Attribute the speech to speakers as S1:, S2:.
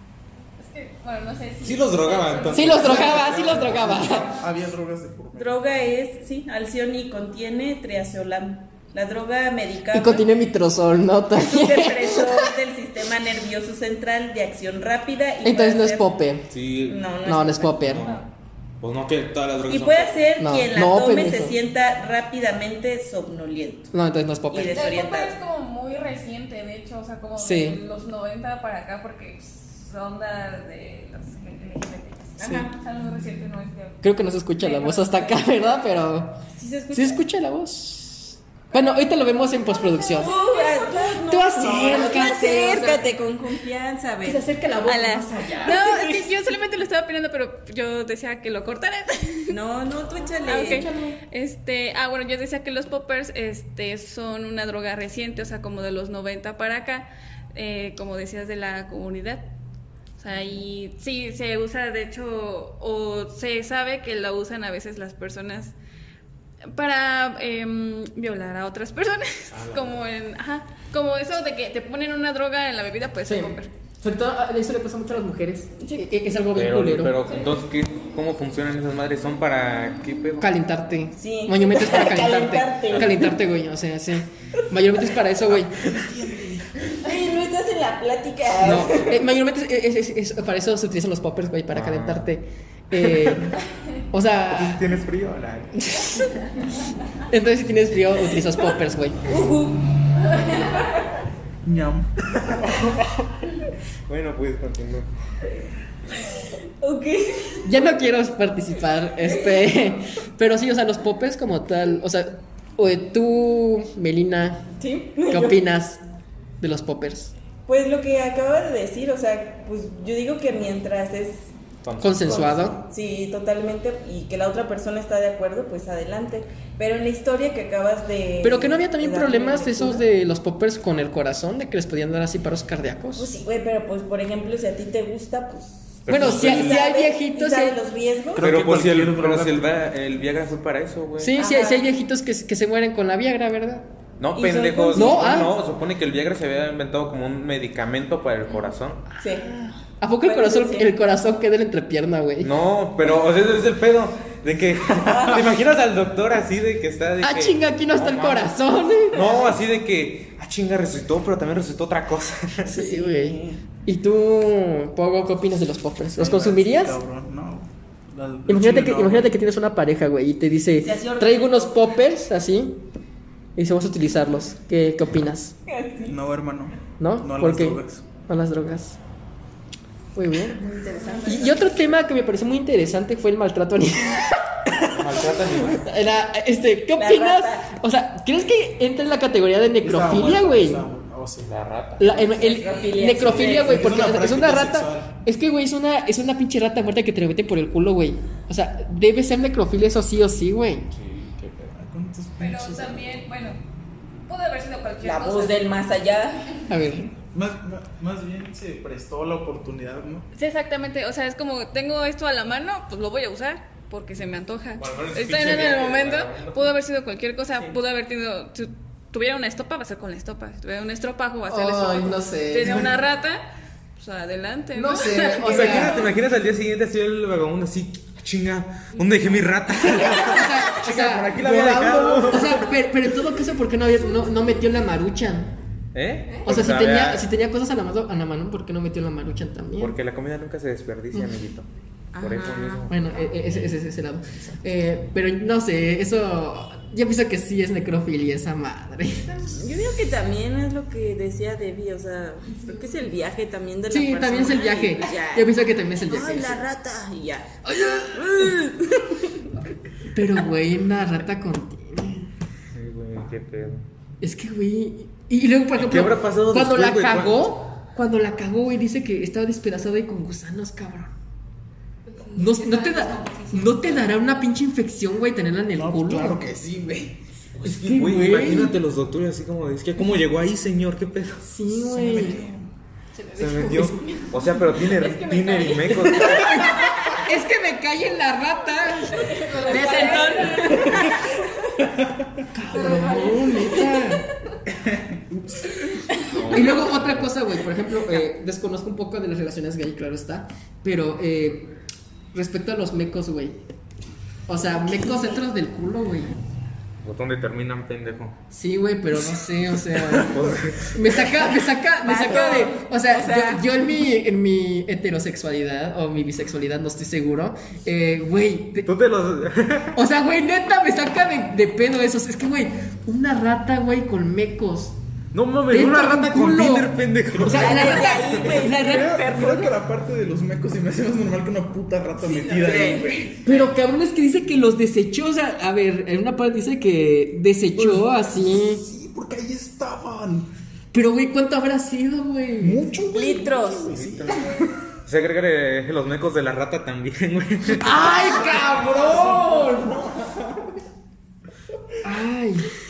S1: Es que, bueno, no sé si.
S2: Sí los drogaban, entonces.
S3: Sí los drogaba, sí los drogaba.
S4: Había drogas de por medio.
S5: Droga es, sí, alción y contiene triazolam. La droga medicada
S3: Y continúe mi trozol, ¿no?
S5: es un depresor del sistema nervioso central de acción rápida. Y
S3: Entonces
S5: puede
S3: no es
S5: ser-
S3: popper.
S2: Sí.
S5: No, no,
S3: No,
S5: es
S3: no es popper.
S2: No. Pues no que todas las drogas
S5: Y
S2: son
S5: puede
S2: poppers.
S5: hacer
S3: No,
S5: quien la
S3: no,
S5: tome se
S3: pendejo.
S5: sienta rápidamente somnoliento.
S3: No, entonces no es
S5: Y
S3: popper.
S5: de-
S1: La
S5: desorientado.
S1: Copa es como muy reciente, de hecho, o sea, como
S3: Sí.
S1: de los 90 para acá, porque son de los LGBT. Ajá, o sea, muy reciente, no es de ahorita.
S3: Creo que no se escucha la voz hasta acá, ¿verdad? Pero
S5: ¿Sí se escucha?
S3: sí escucha la voz. Bueno, ahorita lo vemos en postproducción.
S5: Tú, a- tú, no,
S3: Tú
S5: no,
S3: acércate,
S5: tú acércate con confianza, a ver.
S3: se acerque la voz
S5: A
S3: más allá.
S1: No, es que yo solamente lo estaba opinando, pero yo decía que lo cortaran.
S5: No, no, tú échale.
S1: Ah, ok. Este, ah, bueno, yo decía que los poppers este, son una droga reciente, o sea, como de los 90 para acá, eh, como decías, de la comunidad. O sea, y sí, se usa, de hecho, o se sabe que la usan a veces las personas para em, violar a otras personas,
S5: Ah,
S1: como en, ajá, como eso de que te ponen una droga en la bebida, pues
S3: Sí.
S1: un popper.
S3: Sobre todo, a- eso le pasa mucho a las mujeres.
S1: Sí.
S3: que- que Es algo bien
S2: Pero,
S3: culero.
S2: pero entonces, ¿qué, ¿cómo funcionan esas madres? ¿Son para qué pedo?
S3: Calentarte.
S5: Sí.
S3: Mayormente es para calentarte.
S5: Calentarte.
S3: calentarte. güey. O sea, sí. Mayormente es para eso, güey.
S5: Oye, no estás en la plática.
S3: No. eh, mayormente es, es- es- es- para eso se utilizan los poppers, güey, para
S2: Ah.
S3: calentarte. Eh, o sea,
S4: ¿Tienes frío? La-
S3: entonces si tienes frío, utilizas poppers, güey.
S4: Ñam.
S2: Bueno, pues continúa.
S5: Ok.
S3: Ya no quiero participar, este. Pero sí, o sea, los poppers como tal. O sea, oye, tú, Melina,
S5: Sí.
S3: ¿qué opinas de los poppers?
S5: Pues lo que acaba de decir, o sea, pues yo digo que mientras es
S3: ¿Consensuado?
S5: Sí, totalmente. Y que la otra persona está de acuerdo, pues adelante. Pero en la historia que acabas de.
S3: Pero que no había también
S5: de darle
S3: problemas
S5: lectura.
S3: esos de los poppers con el corazón, de que les podían dar así paros
S5: Pues
S3: cardíacos.
S5: sí, güey, pero pues por ejemplo, si a ti te gusta, pues.
S3: Bueno,
S2: Pero
S3: si hay,
S5: y
S3: si hay
S5: sabes-
S3: viejitos.
S5: y
S3: si hay-
S5: sabes los riesgos.
S4: Creo
S2: pero
S4: que
S2: pues si el,
S4: cualquier
S2: pero
S4: droga-
S2: si el, va- el Viagra fue para eso, güey.
S3: Sí, sí, hay-
S5: Ajá.
S3: sí hay viejitos que, se- que se mueren con la Viagra, ¿verdad?
S2: No,
S5: ¿Y
S2: pendejos.
S5: son
S3: No,
S2: No,
S3: ah.
S2: no, supone que el Viagra se había inventado como un medicamento para el corazón.
S5: Sí.
S3: ¿A poco el
S5: Bueno,
S3: corazón,
S5: sí, sí.
S3: el corazón queda en la entrepierna, güey?
S2: No, pero o sea, ese es el pedo. De que. ¿Te imaginas al doctor así de que está. De
S3: Ah,
S2: que-
S3: chinga, aquí no está el
S2: mames.
S3: corazón. ¿eh?
S2: No, así de que. Ah, chinga, resucitó, pero también resucitó otra cosa.
S3: Sí, güey. ¿Y tú, Pogo, qué opinas de los poppers? ¿Los consumirías?
S4: Sí, cabrón, no. La- la
S3: Imagínate
S4: chile
S3: que,
S4: no,
S3: imagínate que tienes una pareja, güey, y te dice,
S5: Se hace orgánico.
S3: traigo unos poppers así, y dice, vamos a utilizarlos. ¿Qué, qué opinas?
S4: No, hermano.
S3: ¿No?
S4: No a
S3: ¿Por
S4: las
S3: qué?
S4: drogas.
S3: No a las drogas. Muy bien. Y, y otro tema que me pareció muy interesante fue el maltrato animal.
S2: Maltrata animal.
S3: Era, este, ¿qué
S5: La
S3: opinas?
S5: rata.
S3: O sea, ¿crees que entra en la categoría de necrofilia,
S4: Estaba
S3: güey?
S4: muerta, estaba- oh, sí.
S2: La rata.
S3: La- el- el-
S5: Necrofilia,
S3: necrofilia,
S5: sí,
S3: güey,
S4: es
S3: porque
S4: una
S3: o sea, es una
S4: práctica
S3: rata.
S4: sexual.
S3: Es que, güey, es una, es una pinche rata muerta que te lo mete por el culo, güey. O sea, debe ser necrofilia, eso sí o sí, güey.
S2: Sí, qué pedo.
S4: Ay, con tus
S1: Pero
S4: pinches-
S1: también, bueno, pudo haber sido cualquier
S5: La
S1: cosa.
S5: voz del más allá.
S3: A ver,
S4: Más, más- más bien se prestó la oportunidad, ¿no?
S1: Sí, exactamente. O sea, es como tengo esto a la mano, pues lo voy a usar porque se me antoja.
S2: Bueno, pero es
S1: Estoy en
S2: pinche
S1: el
S2: viaje,
S1: momento.
S2: ¿no?
S1: Pudo haber sido cualquier cosa. Pudo haber tenido. Si tuviera una estopa, va a ser con la estopa. Si tuviera un estropajo, va a ser el
S3: Ay,
S1: estropajo.
S3: no sé.
S1: Tenía una rata, pues adelante.
S3: no sé, o
S2: ¿Te imaginas, ¿Te
S3: sea,
S2: imaginas al día siguiente así el vagabundo así? Chinga, ¿dónde dejé mi rata?
S3: o sea,
S2: por aquí la había dejado.
S3: o sea, pero, pero en todo caso, ¿por qué no, había- no, no metió la maruchan?
S2: ¿Eh?
S3: O sea, si
S2: Porque
S3: tenía,
S2: había-
S3: si tenía cosas a la, mano, a la mano, ¿por qué no metió la maruchan también?
S2: Porque la comida nunca se desperdicia, amiguito. Por eso mismo.
S3: Bueno, e- e- ese ese es ese lado. Eh, pero no sé, eso. Yo pienso que sí es necrofilia esa madre.
S5: Yo digo que también es lo que decía Debbie, o sea, creo que es el viaje también de la
S3: Sí, también es el
S5: persona y
S3: viaje.
S5: ya.
S3: Yo pienso que también es el viaje.
S5: Ay, la rata. Y ya.
S3: Pero, güey, una rata contiene.
S2: Sí, güey, qué pedo.
S3: Es que, güey. Y, y luego, por
S2: ¿Qué
S3: ejemplo,
S2: habrá pasado
S3: cuando
S2: después,
S3: la
S2: güey?
S3: cagó, cuando la cagó, güey, dice que estaba despedazada y con gusanos, cabrón. No, no te da- no te dará una pinche infección, güey, tenerla en el
S4: No, pues
S3: culo.
S4: claro que sí, güey.
S3: Es
S2: Sí,
S3: que,
S2: güey,
S3: güey.
S2: imagínate los doctores así como, es que ¿cómo llegó ahí, señor? ¿Qué pedo?
S3: Sí, güey.
S2: Se metió. O sea, pero tiene, tiene Rimeco.
S3: Es que me cae en la rata.
S1: De sentón.
S3: No, neta. Ups. Y luego otra cosa, güey, por ejemplo, eh, desconozco un poco de las relaciones gay, claro está, pero eh, respecto a los mecos, güey. O sea, mecos dentro del culo, güey.
S2: ¿Dónde terminan, pendejo?
S3: Sí, güey, pero no sé, o sea, me saca, me saca, me saca de, o sea, yo, yo en mi, en mi heterosexualidad o mi bisexualidad no estoy seguro, eh, güey, de-
S2: Tú te los.
S3: o sea, güey, neta me saca de, de pedo eso, o sea, es que, güey, una rata, güey, con mecos,
S2: No mames,
S3: Dentro
S2: una
S3: del
S2: rata con
S3: culo.
S2: Tinder, pendejo.
S3: o sea, la rata, la rata-
S4: Creo, creo que la parte de los mecos se me hace más normal que una puta rata metida ahí, güey.
S3: Pero cabrón es que dice que los desechó, o sea, a ver, en una parte dice que desechó así.
S4: Sí, porque ahí estaban.
S3: Pero güey, ¿cuánto habrá sido, güey?
S4: Mucho, güey.
S5: Litros.
S4: Sí.
S2: Se agregan eh, los mecos de la rata también, güey.
S3: ¡Ay, cabrón! ¡Ay!